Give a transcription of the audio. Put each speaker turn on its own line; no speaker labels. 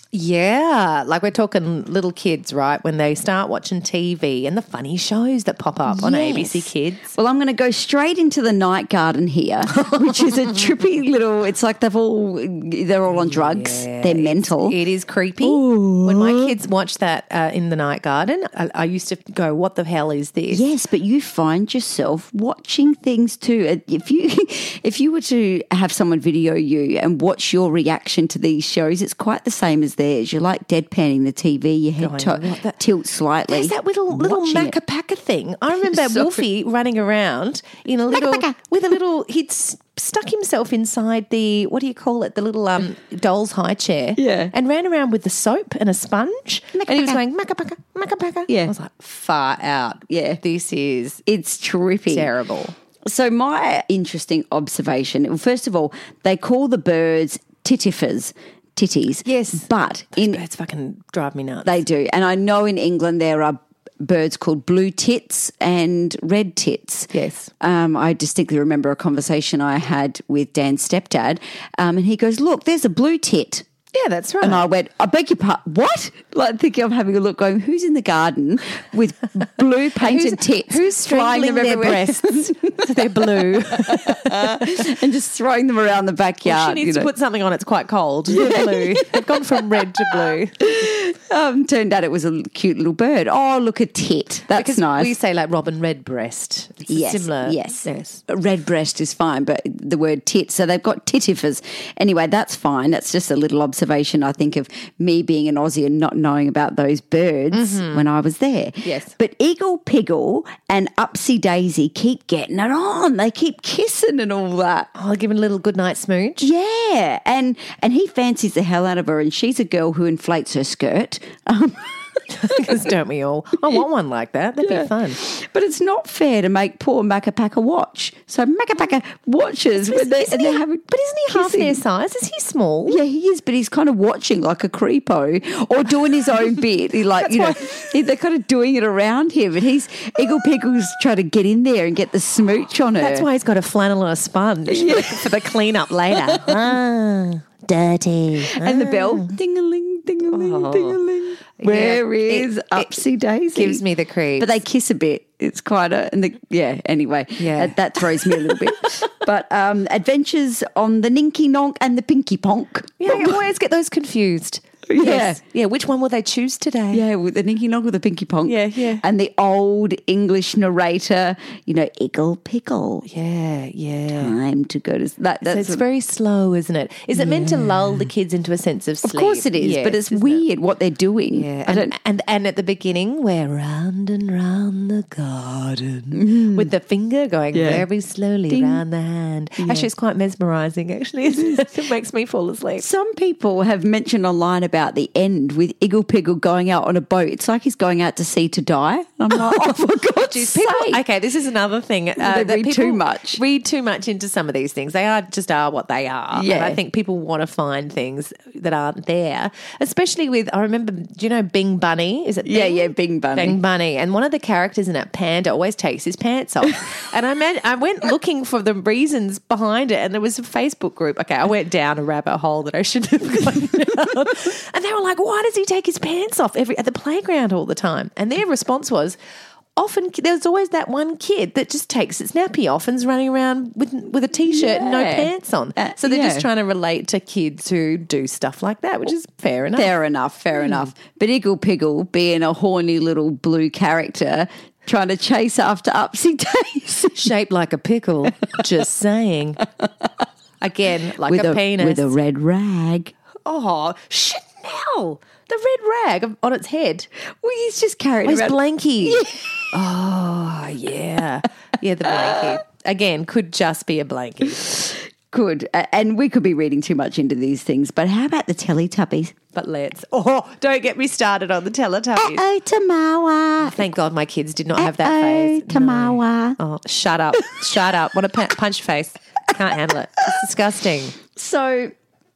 Yeah, like we're talking little kids, right? When they start watching TV and the funny shows that pop up on
Yes.
ABC Kids.
Well, I'm going to go straight into the night garden here, which is a trippy little. It's like they've all they're all on drugs. they're mental.
It is creepy. When my kids watch that uh, in the night garden, I, I used to go, "What the hell is this?"
Yes, but you find yourself watching things too. Uh, If you if you were to have someone video you and watch your reaction to these shows, it's quite the same as theirs. You're like deadpanning the TV. Your head
Going,
to-
"What the-"
tilts slightly.
There's that little little
watching it.
macapaca thing. I remember
Sorry.
Wolfie running around in a little with a little. He'd s- stuck himself inside the what do you call it? The little um doll's high chair.
Yeah.
and ran around with the soap and a sponge, and he was going macapaca macapaca.
Yeah.
I was like, far out.
Yeah.
this is
It's trippy.
terrible.
So my interesting observation. well, First of all, they call the birds titifers, titties.
Yes.
but in
Birds fucking drive me nuts.
They do. And I know in England there are birds called blue tits and red tits.
Yes.
Um, I distinctly remember a conversation I had with Dan's stepdad, um, and he goes, Look, there's a blue tit.
yeah, that's right.
And I went, I beg your pardon, what? Like thinking I'm having a look, going, who's in the garden with blue painted tits?
who's
flying
strangling their breasts? so they're blue.
and just throwing them around the backyard.
she needs
you
to
know.
put something on. It's quite cold. They're blue. They've gone from red to blue.
um, turned out it was a cute little bird. Oh, look, a tit. That's
Because
nice.
We say like Robin Redbreast. It's
Yes,
Similar.
Yes. Red breast is fine, but the word tit. So they've got titifers. Anyway, that's fine. That's just a little observation, I think, of me being an Aussie and not knowing about those birds when I was there.
Mm-hmm. Yes.
But Eagle Piggle and Upsy Daisy keep getting it on. They keep kissing and all that.
I'll Oh, give him a little good night smooch.
Yeah. And and he fancies the hell out of her, and she's a girl who inflates her skirt.
Oh.
Um,
Because don't we all? I want one like that. That'd be fun.
But it's not fair to make poor Macapaca watch. So Macapaca watches when they, and they're having.
But isn't he half
kissing.
their size? Is he small?
Yeah, he is, but he's kind of watching like a creepo or doing his own bit. He like, you know, he- they're kind of doing it around him, and he's Eagle Pickles trying to get in there and get the smooch on her.
That's why he's got a flannel and a sponge for the cleanup later. ah, dirty.
And the bell, ding a ling, ding a ling, ding a ling. Where
Yeah, it-
is
it
Upsy Daisy?
gives me the creeps.
But they kiss a bit. It's quite a, and the, yeah, anyway.
Yeah.
That, that throws me a little bit. But um, Adventures on the Ninky Nonk and the Pinky Ponk.
Yeah, I always get those confused.
Yeah.
Yes. Yeah. Which one will they choose today?
Yeah, with the Ninky Nog with the Pinky Ponk.
Yeah, yeah.
And the old English narrator, you know, Iggle Pickle.
Yeah. Yeah.
Time to go to that.
So
That's
it's very slow, isn't it? Is it meant to lull the kids into a sense of
of
sleep?
course it is, but
Yes,
it's
isn't it?
weird what they're doing.
Yeah,
I
and,
don't.
and and at the beginning, we're round and round the garden with the finger going very slowly round the hand. Actually, it's quite mesmerising. Actually, isn't it? it makes me fall asleep.
Some people have mentioned online about the end with Iggle Piggle going out on a boat. It's like he's going out to sea to die. I'm like, oh, for God's
Jeez,
sake.
people, okay, this is another thing. Uh,
They
that
read too
people
much.
Read too much into some of these things. They are just are what they are.
Yeah.
And I think people want to find things that aren't there, especially with. I remember, do you know Bing Bunny? Is it?
Yeah,
Bing?
yeah, Bing Bunny.
Bing Bunny, and one of the characters in it, Panda, always takes his pants off. and I meant I went looking for the reasons behind it, and there was a Facebook group. Okay, I went down a rabbit hole that I shouldn't have gone down. and they were like, "Why does he take his pants off every at the playground all the time?" And their response was. Often there's always that one kid that just takes its nappy off and is running around with with a t-shirt and no
Yeah.
pants on.
Uh,
so they're
yeah.
just trying to relate to kids who do stuff like that, which is fair enough.
Fair enough,
Hmm.
fair enough. But Iggle Piggle being a horny little blue character trying to chase after Upsy Daisy.
shaped like a pickle. just saying. Again, like
with
a, penis.
With a red rag.
oh, Chanel! The red rag on its head.
Well, he's just carried
His
around.
blankie. Oh, yeah. Yeah, the blankie. Again, could just be a blankie,
Good. A- And we could be reading too much into these things, but how about the Teletubbies?
but let's. Oh, don't get me started on the Teletubbies.
Uh-oh, Tamawa.
Thank God my kids did not have that
Uh-oh,
phase. No.
Tamawa.
Oh, shut up. shut up. What a pa- punch face. Can't handle it. It's disgusting.
So